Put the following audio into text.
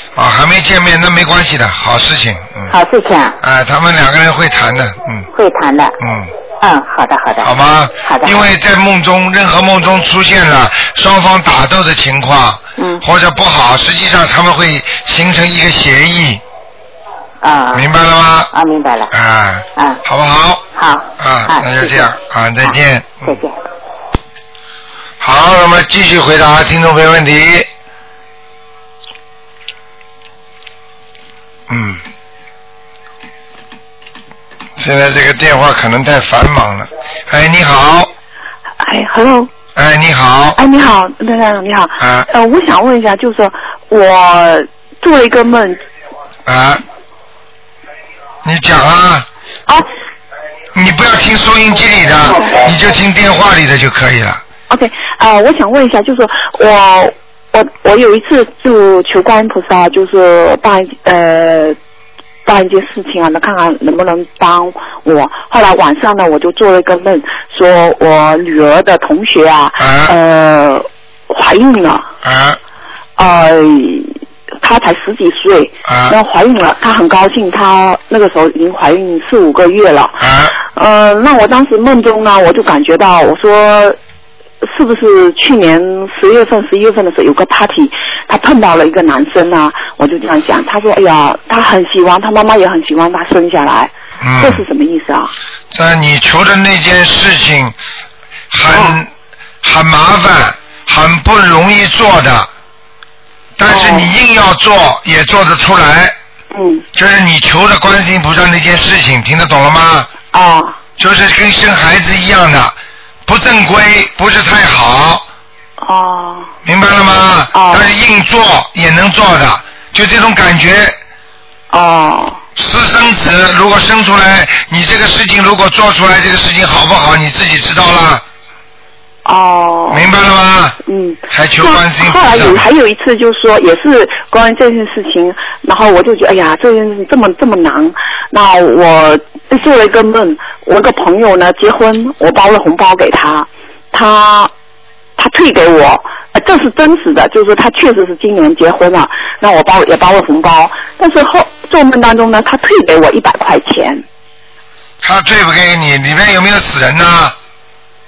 啊，还没见面，那没关系的，好事情，嗯，好事情啊，哎，他们两个人会谈的，嗯会谈的。嗯。嗯，好的，好的。好吗？好的。因为在梦中，任何梦中出现了双方打斗的情况，嗯或者不好，实际上他们会形成一个协议，啊明白了吗？啊，明白了。啊，啊，好不好？好啊，那就这样啊，再见。谢谢再见。好，那么继续回答听众朋友问题。嗯，现在这个电话可能太繁忙了。哎，你好，哎，hello，哎，你好，哎，你好，刘台长，你好。啊呃，我想问一下，就是说我做了一个梦，啊，你讲啊，啊你不要听收音机里的，你就听电话里的就可以了。 ，OK，啊、我想问一下，就是说我我我有一次就求观音菩萨，就是办一呃办一件事情啊，能看看能不能帮我。后来晚上呢，我就做了一个梦，说我女儿的同学啊，啊呃，怀孕了。啊呃，她才十几岁，啊然后怀孕了，她很高兴，她那个时候已经怀孕四五个月了。啊呃，那我当时梦中呢，我就感觉到，我说是不是去年十月份、十一月份的时候有个 party，她碰到了一个男生呢？我就这样想，她说，哎呀，她很喜欢，她妈妈也很喜欢她生下来，嗯。这是什么意思啊？在你求的那件事情很、哦很麻烦，很不容易做的，但是哦你硬要做也做得出来，嗯，就是你求的观世音菩萨那件事情，听得懂了吗？啊，就是跟生孩子一样的，不正规，不是太好，哦，明白了吗？哦但是硬做也能做的，就这种感觉。哦，私生子如果生出来，你这个事情如果做出来，这个事情好不好，你自己知道了。哦，明白了吗？嗯。还求那观世音菩后来有还萨。有一次，就是说也是关于这件事情，然后我就觉得哎呀，这件事情这么这么难。那我做了一个梦，我一个朋友呢结婚，我包了红包给他，他他退给我，呃这是真实的，就是说他确实是今年结婚了，那我包也包了红包，但是后做梦当中呢，他退给我一百块钱，他对不给你，里面有没有死人呢？